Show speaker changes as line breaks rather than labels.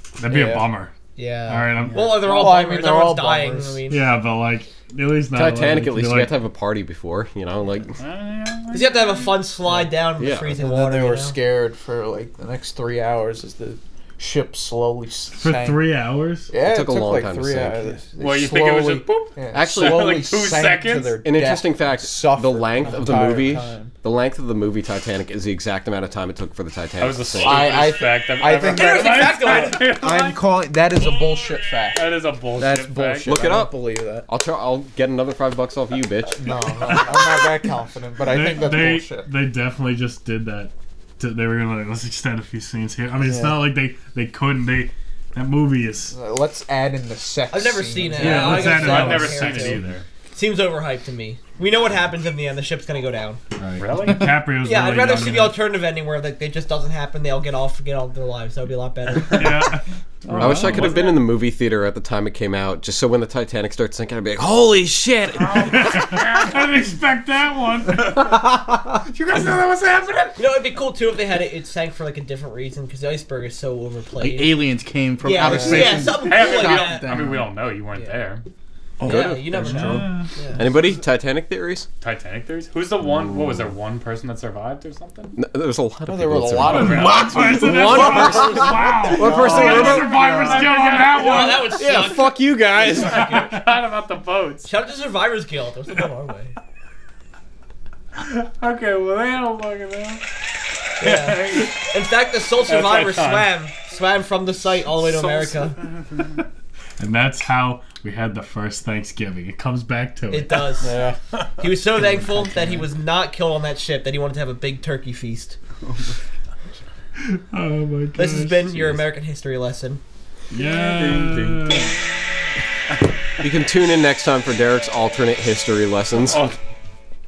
That'd be
Yeah.
a bummer.
Yeah.
All right, I'm.
Well, they're all
Well, I
bummers.
mean, they're
Everyone's
all
dying.
bummers.
I mean,
yeah, but like at least 9/11,
Titanic,
you'd
at
be
least. you
like,
have to have a party before, you know? Like,
"Uh,
you have to have a fun slide down in the
Yeah.
freezing
And then
water.
they
you
were
know?
scared for like the next three hours as the ship slowly
for
sank.
three hours.
Yeah, it,
took a long
like
time to
three
sink.
hours. They
well, you think it was just
slowly-
boop?
yeah,
Actually,
slowly
like two
sank
seconds?
To their
An
death.
interesting fact: the
suffered
length
the
of the
entire
movie,
time.
the length of the movie Titanic is the exact amount of time it took for the Titanic.
That was
to
the
sink.
stupidest
I- I-
fact I've
I
ever
think
heard.
that's
I'm calling that is a bullshit fact.
That is a bullshit.
That's
fact.
bullshit.
Look it
I don't
up.
Believe that.
I'll try. I'll get another five bucks off you, bitch.
No, no, I'm not that confident, but I think that's
they,
bullshit.
they definitely just did that. To, they were gonna like let's extend a few scenes here. I mean, it's
Yeah.
not like they they couldn't. They that movie is.
Uh, Let's add in the sex.
I've never
scene.
seen it.
Yeah,
I
let's
gotta
add
say
it
I
on.
I've
don't
never
care
seen it
to.
either.
Seems overhyped to me. We know what happens in the end. The ship's gonna go down.
Really?
DiCaprio's
Yeah,
really
I'd rather
young
see
in
the
it.
alternative ending where like it just doesn't happen. They all get off, get on with their lives. That would be a lot better.
Yeah.
I wish I could have been in the movie theater at the time it came out, just so when the Titanic starts sinking, I'd be like, "Holy shit!"
I didn't expect that one.
You guys know that was happening?
you know, it'd be cool too if they had it. It sank for like a different reason because the iceberg is so overplayed.
Like aliens came from
yeah,
outer
yeah,
space. and-
something cool
Hey, I, mean, we
like
don't,
that.
I mean, we don't know. You weren't there.
Yeah, you never know.
Anybody Titanic theories?
Titanic theories? Who's the one? What was there? One person that survived or something?
No, there was a lot of.
No,
people
there were a
that
lot of
survived.
One person.
One
that's- Wow.
One person.
How many
wrote about-
survivors get on that
Oh,
one?
that would suck.
Yeah, fuck you guys.
I forgot about the boats.
Shout out to Survivors Guild. There's something wrong way.
Okay, well they don't fucking
uh,
know.
Yeah. In fact, the sole survivor
That's our
swam, swam from the site all the way to
Sole
America.
And that's how we had the first Thanksgiving. It comes back to
It
it.
does.
Yeah.
He was so thankful that he was not killed on that ship that he wanted to have a big turkey feast.
Oh my god.
This has been your American history lesson.
Yeah.
Ding, ding.
You can tune in next time for Derek's alternate history lessons.
Oh,